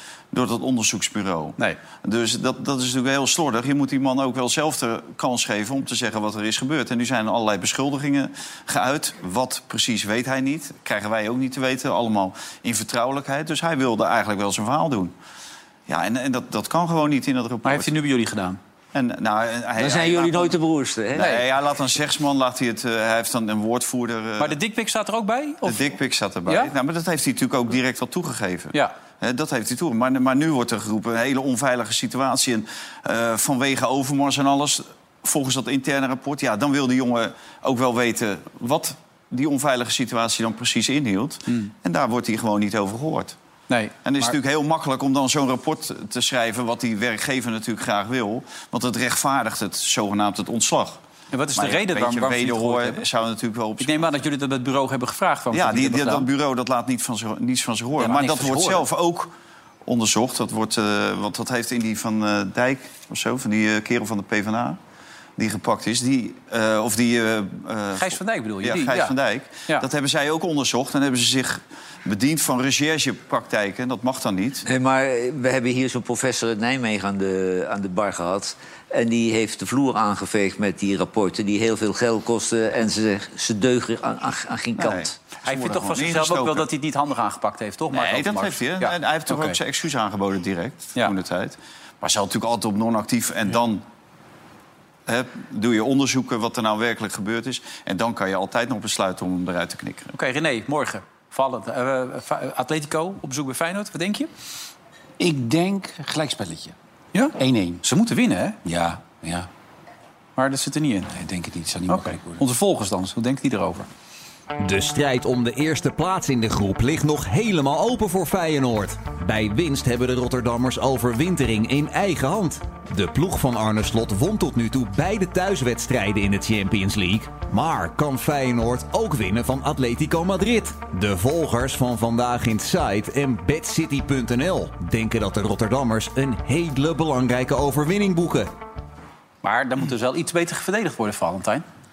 door dat onderzoeksbureau. Nee. Dus dat, dat is natuurlijk heel slordig. Je moet die man ook wel zelf de kans geven om te zeggen wat er is gebeurd. En nu zijn er allerlei beschuldigingen geuit. Wat precies weet hij niet. Krijgen wij ook niet te weten. Allemaal in vertrouwelijkheid. Dus hij wilde eigenlijk wel zijn verhaal doen. Ja, en, en dat, dat kan gewoon niet in dat rapport. Maar heeft hij nu bij jullie gedaan? En, nou, en hij, Dan zijn hij- jullie hij- nooit de broerste, hè? Nee, hij laat een zegsman, laat hij, het, eh, hij heeft dan een woordvoerder... eh, Maar de dikpik staat er ook bij? de dikpik zat erbij. Ja? Nou, maar dat heeft hij natuurlijk ook direct al toegegeven. Ja. Hè, dat heeft hij toe. Maar, maar nu wordt er geroepen, een hele onveilige situatie. En eh, vanwege overmars en alles, volgens dat interne rapport... ja, dan wil de jongen ook wel weten wat die onveilige situatie dan precies inhield. En daar wordt hij gewoon niet over gehoord. Nee. En het is maar- natuurlijk heel makkelijk om dan zo'n rapport te schrijven... wat die werkgever natuurlijk graag wil. Want het rechtvaardigt het zogenaamd het ontslag. En wat is Maar de een reden beetje waarom, waarom ze het wederhoor gehoord hebben? zou natuurlijk wel op Ik neem aan dat jullie dat bij het bureau hebben gevraagd. waarom Ja, ze het die, niet die- hebben dat gedaan. bureau dat laat niet van zich- niets van zich horen. Ja, maar maar niks dat van wordt zich zelf ook onderzocht. Dat wordt, eh, want dat heeft in die van eh, Dijk of zo, van die eh, kerel van de PvdA... die gepakt is, die, eh, of die... eh, eh, Gijs van Dijk bedoel je? ja, Die, Gijs ja. van Dijk. Dat hebben zij ook onderzocht. En hebben ze zich bediend van recherchepraktijken. En dat mag dan niet. Nee, maar we hebben hier zo'n professor uit Nijmegen aan de, aan de bar gehad. En die heeft de vloer aangeveegd met die rapporten... die heel veel geld kosten en ze, ze deugen aan, aan, aan geen kant. Hij vindt toch van zichzelf ook wel dat hij het niet handig aangepakt heeft, toch? Mark Nee, dat Overmars? heeft hij. hè? Ja. En hij heeft toch Oké. ook zijn excuus aangeboden direct, toen de tijd. Maar ze had natuurlijk altijd op non-actief. En dan hè, doe je onderzoeken wat er nou werkelijk gebeurd is. En dan kan je altijd nog besluiten om hem eruit te knikkeren. Oké, René, morgen. Vallend. Eh, eh, Fa- Atletico op bezoek bij Feyenoord. Wat denk je? Ik denk gelijkspelletje. Ja? 1-1. Ze moeten winnen, hè? Ja, ja. Maar dat zit er niet in. Nee, denk het niet. Het zou niet makkelijk worden. Onze volgers dan, hoe denkt die erover? De strijd om de eerste plaats in de groep ligt nog helemaal open voor Feyenoord. Bij winst hebben de Rotterdammers al verwintering in eigen hand. De ploeg van Arne Slot won tot nu toe beide thuiswedstrijden in de Champions League. Maar kan Feyenoord ook winnen van Atletico Madrid? De volgers van Vandaag in Site en BadCity.nl denken dat de Rotterdammers een hele belangrijke overwinning boeken. Maar dan moet er wel iets beter verdedigd worden, Valentijn.